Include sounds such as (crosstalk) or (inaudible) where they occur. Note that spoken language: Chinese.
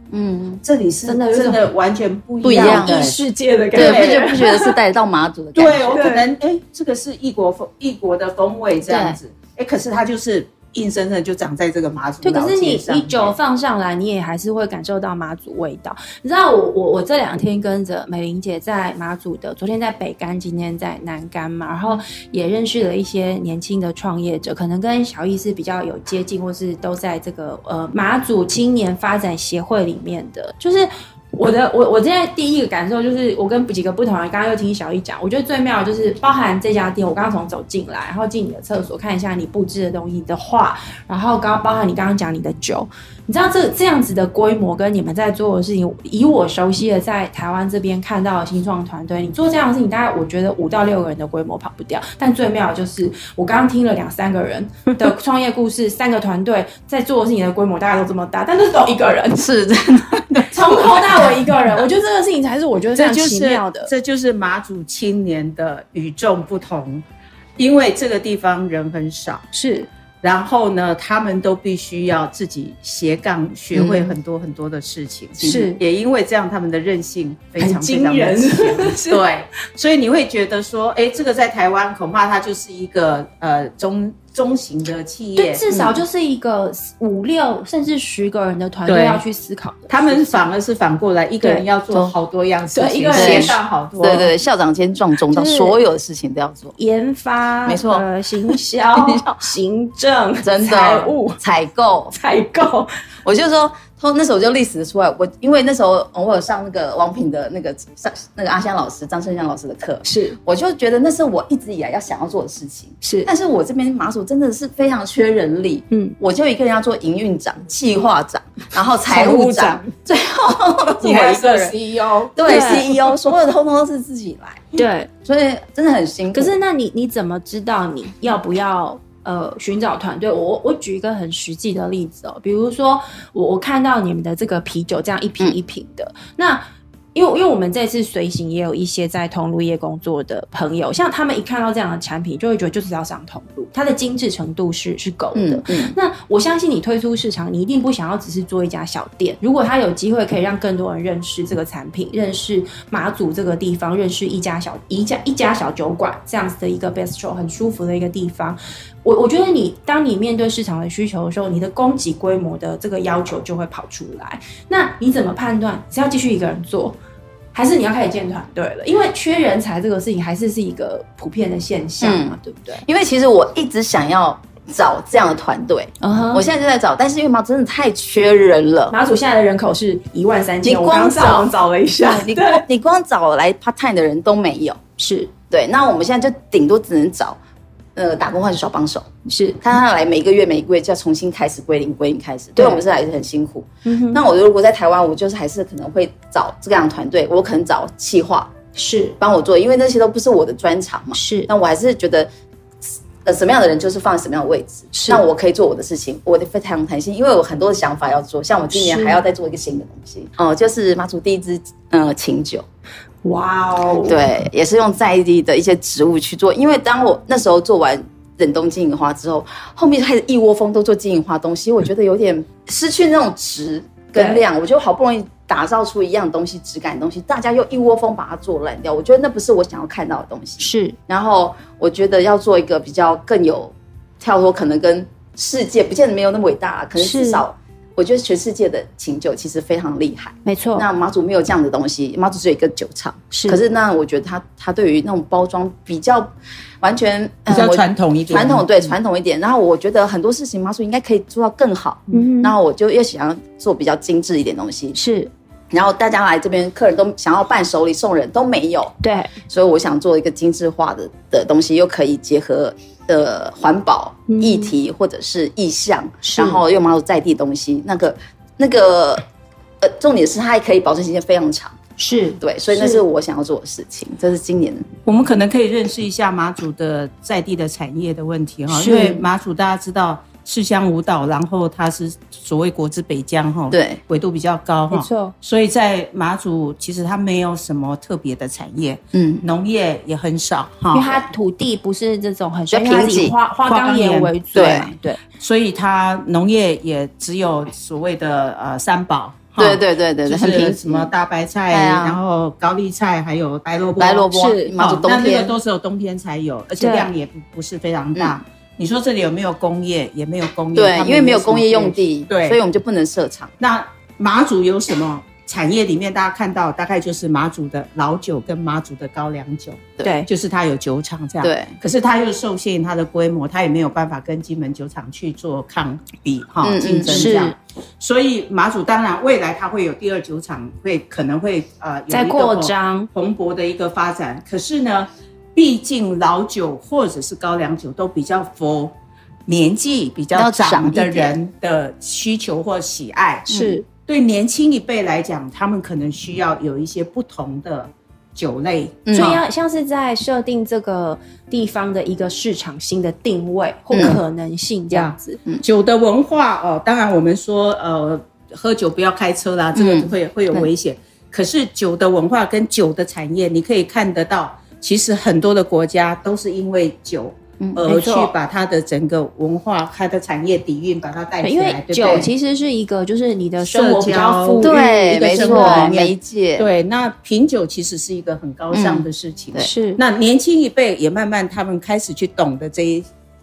嗯，这里是真的有一种真的完全不不一一样样的的异。世界的 (laughs) 感对，不觉，觉不觉得是带到马祖的感对觉，，我可能哎，这个是异国风异国的风味这样子，哎，可是它就是硬生生就长在这个马祖对，老可是你街上你酒放上来，你也还是会感受到马祖味道。你知道我我我这两天跟着美玲姐在马祖的，昨天在北干，今天在南干嘛，然后也认识了一些年轻的创业者，可能跟小易是比较有接近，或是都在这个呃马祖青年发展协会里面的，就是。我的我我现在第一个感受就是，我跟几个不同人，刚刚又听小易讲，我觉得最妙的就是包含这家店，我刚刚从走进来，然后进你的厕所看一下你布置的东西你的画，然后刚包含你刚刚讲你的酒，你知道这这样子的规模跟你们在做的事情，以我熟悉的在台湾这边看到的新创团队，你做这样的事情，大概我觉得五到六个人的规模跑不掉。但最妙的就是我刚刚听了两三个人的创业故事，三个团队在做的事情的规模大概都这么大，但是都一个人是真的， (laughs) 从头到尾一个人。我觉得这个事情才是我觉得非这常就奇是妙的。这就是马祖青年的与众不同，因为这个地方人很少，是然后呢，他们都必须要自己斜杠学会很多很多的事情，嗯是也因为这样，他们的韧性非常很非惊常的人强。 (laughs) 是对，所以你会觉得说，哎，这个在台湾恐怕它就是一个呃中中型的企对，业，至少就是一个五六甚至十个人的团队对要去思考的事情。他们反而是反过来，一个人对要做好多样事情，对一个人斜杠好多，对对对，校长兼撞钟到就是所有的事情都要做，研发，没错呃，行销、行政、真的财务、采购，采购，我就说，通那时候我就历史出来，我因为那时候呃我有上那个王品的那个上那个阿香老师张胜香老师的课，是我就觉得那是我一直以来要想要做的事情。是，但是我这边马祖真的是非常缺人力，嗯，我就一个人要做营运长、企划长，然后财务长，最后都是你我还一个是人， CEO，对对 CEO，所有的通通都是自己来，对。所以真的很辛苦。可是，那你你怎么知道你要不要？呃，寻找团队，我我举一个很实际的例子哦，比如说我我看到你们的这个啤酒这样一瓶一瓶的，那因为因为我们这次随行也有一些在通路业工作的朋友，像他们一看到这样的产品，就会觉得就是要上通路，它的精致程度是是够的。嗯嗯，那我相信你推出市场，你一定不想要只是做一家小店。如果它有机会可以让更多人认识这个产品，认识马祖这个地方，认识一家小一家一家小酒馆这样子的一个 bistro，很舒服的一个地方，我我我觉得你当你面对市场的需求的时候，你的供给规模的这个要求就会跑出来。那你怎么判断是要继续一个人做，还是你要开始建团队了？因为缺人才这个事情还是是一个普遍的现象嘛，对不对？因为其实我一直想要找这样的团队，嗯哼我现在就在找，但是因为嘛，真的太缺人了。马祖现在的人口是一万三千，你我刚刚光上网找了一下，哦你光你光找来 part time 的人都没有，是对，那我们现在就顶多只能找呃打工换宿小帮手，是，看他来每个月每个月就要重新开始归零归零开始，对对我们是还是很辛苦。嗯哼，那我如果在台湾，我就是还是可能会找这样的团队，我可能找企划是帮我做，因为那些都不是我的专长嘛。是但我还是觉得，呃，什么样的人就是放在什么样的位置，是那我可以做我的事情，我的非常弹性，因为我很多的想法要做，像我今年是还要再做一个新的东西，哦、就是马祖第一支呃琴酒，哇哦，，对，也是用在地的一些植物去做，因为当我那时候做完。冷冻金银花之后，后面开始一窝蜂都做金银花东西，我觉得有点失去那种质跟对量。我觉得好不容易打造出一样东西、质感的东西，大家又一窝蜂把它做烂掉，我觉得那不是我想要看到的东西。是然后我觉得要做一个比较更有跳脱，可能跟世界不见得没有那么伟大，可能是至少我觉得全世界的琴酒其实非常厉害。没哦错，那马祖没有这样的东西，马祖只有一个酒厂，是可是那我觉得他他对于那种包装比较完全呃比较我传统一点，传统对传统一点。然后我觉得很多事情马祖应该可以做到更好，嗯然后我就越想要做比较精致一点东西。是然后大家来这边，客人都想要伴手礼送人都没有，对所以我想做一个精致化的的东西，又可以结合呃环保嗯议题或者是意向，是然后又蛮有在地东西。那个那个呃，重点是它还可以保证时间非常长，是，对，所以那是我想要做的事情。这是今年我们可能可以认识一下马祖的在地的产业的问题哈，是因为马祖大家知道赤乡舞蹈，然后它是所谓国之北疆哈，，对纬度比较高没哈，错，所以在马祖其实它没有什么特别的产业，嗯农业也很少因为它哈，土地不是这种很比较深，因为它贫是以瘠花花花岗岗岩岩为主对嘛，对，所以它农业也只有所谓的呃三宝，哈对。对对对就对，很是平什么大白菜，对啊然后高丽菜，还有白萝卜、白萝卜是，马祖哦那冬这个天都是有冬天才有，而且对量也不不是非常大。你说这里有没有工业？也没有工业，嗯对他，们因为没有什么工业用。地，对所以我们就不能设厂。那马祖有什么产业？里面大家看到大概就是马祖的老酒跟马祖的高粱酒，对，就是它有酒厂这样。。对，可是它又受限它的规模，它也没有办法跟金门酒厂去做抗比哈嗯嗯竞争是这样。所以马祖当然未来它会有第二酒厂，会可能会呃有一在个扩哦张，嗯蓬勃的一个发展。可是呢，毕竟老酒或者是高粱酒都比较 for 年纪比较长的人的需求或喜爱，嗯是对年轻一辈来讲，他们可能需要有一些不同的酒类。嗯所以要像是在设定这个地方的一个市场新的定位或嗯可能性这样子，酒的文化哦，当然我们说呃，喝酒不要开车啦，这个嗯会、会有危险。可是酒的文化跟酒的产业，你可以看得到，其实很多的国家都是因为酒。嗯而没去错把它的整个文化、它的产业底蕴把它带对嗯起因为来，对酒不对？其实是一个就是你的生活比较社交富裕，对，一个没生活错，里面媒介，对，那品酒其实是一个很高尚的事情。嗯对是那年轻一辈也慢慢他们开始去懂得这一